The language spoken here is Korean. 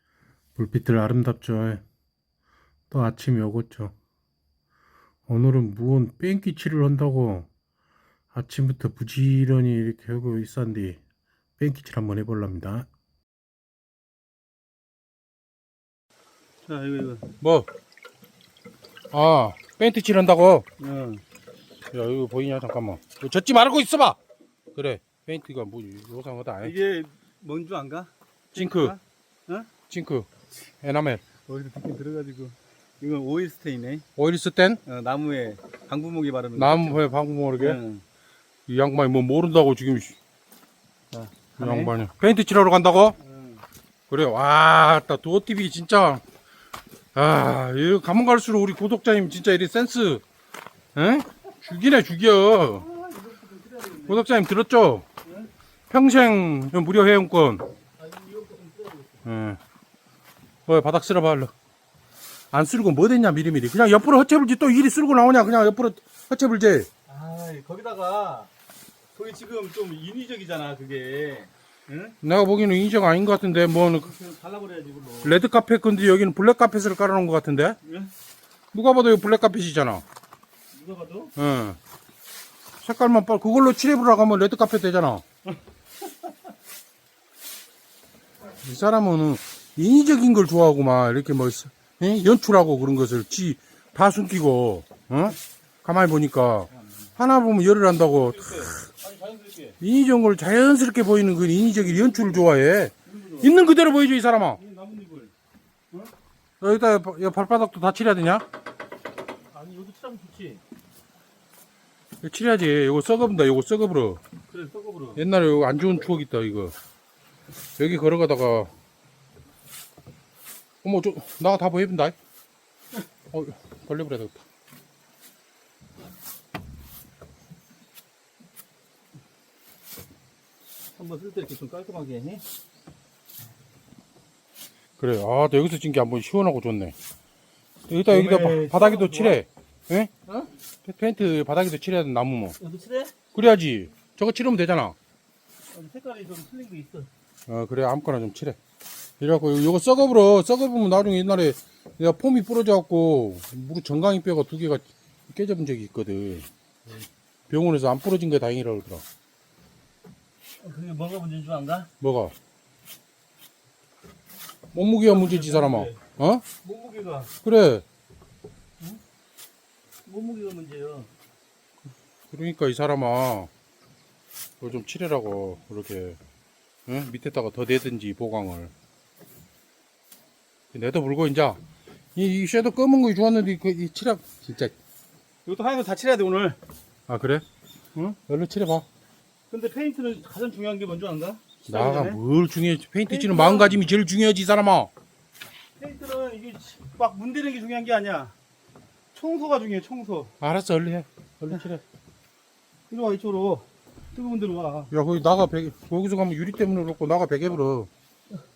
불빛들 아름답죠. 또 아침이 오겠죠. 오늘은 무언 뺑기치를 한다고 아침부터 부지런히 이렇게 하고 있었는데 뺑기칠 한번 해볼랍니다. 자 이거 이거 뭐? 아, 페인트 칠한다고? 어. 야, 이거 보이냐? 잠깐만. 젖지 말고 있어봐! 그래, 페인트가 뭐, 요상하다. 이게 뭔 줄 안 가? 징크, 어? 징크, 에나멜. 어디서 듣긴 들어가지고 이건 오일 스테인네 오일 스텐? 어, 나무에 방부목이 바르는 거 나무에 모르게? 응. 이 양반이 뭐 모른다고 지금, 이 자, 양반이. 페인트 칠하러 간다고? 응. 그래, 와, 따 도어TV 진짜. 아, 이거 가면 갈수록 우리 구독자님 진짜 이리 센스, 에? 죽이네, 죽여. 구독자님 들었죠? 평생 무료 회원권. 예. 어, 바닥 쓸어봐, 얼른. 안 쓸고 뭐 됐냐, 미리미리. 그냥 옆으로 허채불지 또 일이 쓸고 나오냐, 그냥 옆으로 허채불지. 아 거기다가 거기 지금 좀 인위적이잖아 그게 응? 내가 보기에는 인정 아닌 것 같은데, 뭐, 발라버려야지 이걸로 레드 카펫 건데 여기는 블랙 카펫을 깔아놓은 것 같은데? 응? 누가 봐도 이거 블랙 카펫이잖아. 누가 봐도 응. 색깔만 빨 그걸로 칠해보라고 하면 레드 카펫 되잖아. 이 사람은 인위적인 걸 좋아하고 막 이렇게 뭐 예? 연출하고 그런 것을 지 다 숨기고 어? 가만히 보니까 하나 보면 열을 한다고 인위적인 걸 자연스럽게 보이는 그 인위적인 연출을 좋아해. 있는 그대로 보여줘 이 사람아. 이 나뭇잎을 여기다 이 발바닥도 다 칠해야 되냐? 아니 여기 칠하면 좋지 칠해야지. 이거 썩어본다. 이거 썩어버려. 그래 썩어버려 옛날에 이거 안 좋은 추억 있다 이거 여기 걸어가다가 어머 저 나가 다 보여본다. 어 걸려버려야 되겠다. 한번 쓸 때 이렇게 좀 깔끔하게 해 그래. 아나 여기서 찍은 게 한번 시원하고 좋네. 여기다 여기다 바, 바닥에도 칠해. 예? 어? 페인트 바닥에도 칠해야 돼 나무 뭐. 여기 칠해? 그래야지. 저거 칠하면 되잖아. 어, 색깔이 좀 틀린 게 있어 어 그래 아무거나 좀 칠해. 이래갖고 요거 썩어버려 썩어보면 나중에 옛날에 내가 폼이 부러져갖고 무릎 정강이 뼈가 두 개가 깨져본 적이 있거든. 병원에서 안 부러진 게 다행이라 그러더라. 어, 그게 뭐가 문제인 줄 안가? 뭐가? 몸무게가 문제지 이 사람아. 어? 몸무게가. 그래. 몸무게가 문제예요. 그러니까 이 사람아. 그거 좀 칠해라고 그렇게 응? 밑에다가 더 내든지 보강을. 내도 물고 이제 이, 이 섀도우 검은 거 좋았는데 그, 이 칠하 진짜. 이것도 하얀 거 다 칠해야 돼 오늘. 아 그래? 응? 얼른 칠해봐. 근데 페인트는 가장 중요한 게뭔줄 안가? 나가? 뭘 중요해. 페인트 페인트는- 마음가짐이 제일 중요하지 이 사람아. 페인트는 이게 막 문대는 게 중요한 게 아니야. 청소가 중요해 청소. 알았어 얼른 해. 얼른 칠해. 이리 와 이쪽으로 뜨거운 데로 와 야 거기 나가 베개 거기서 가면 유리 때문에 그렇고 나가 베개 불어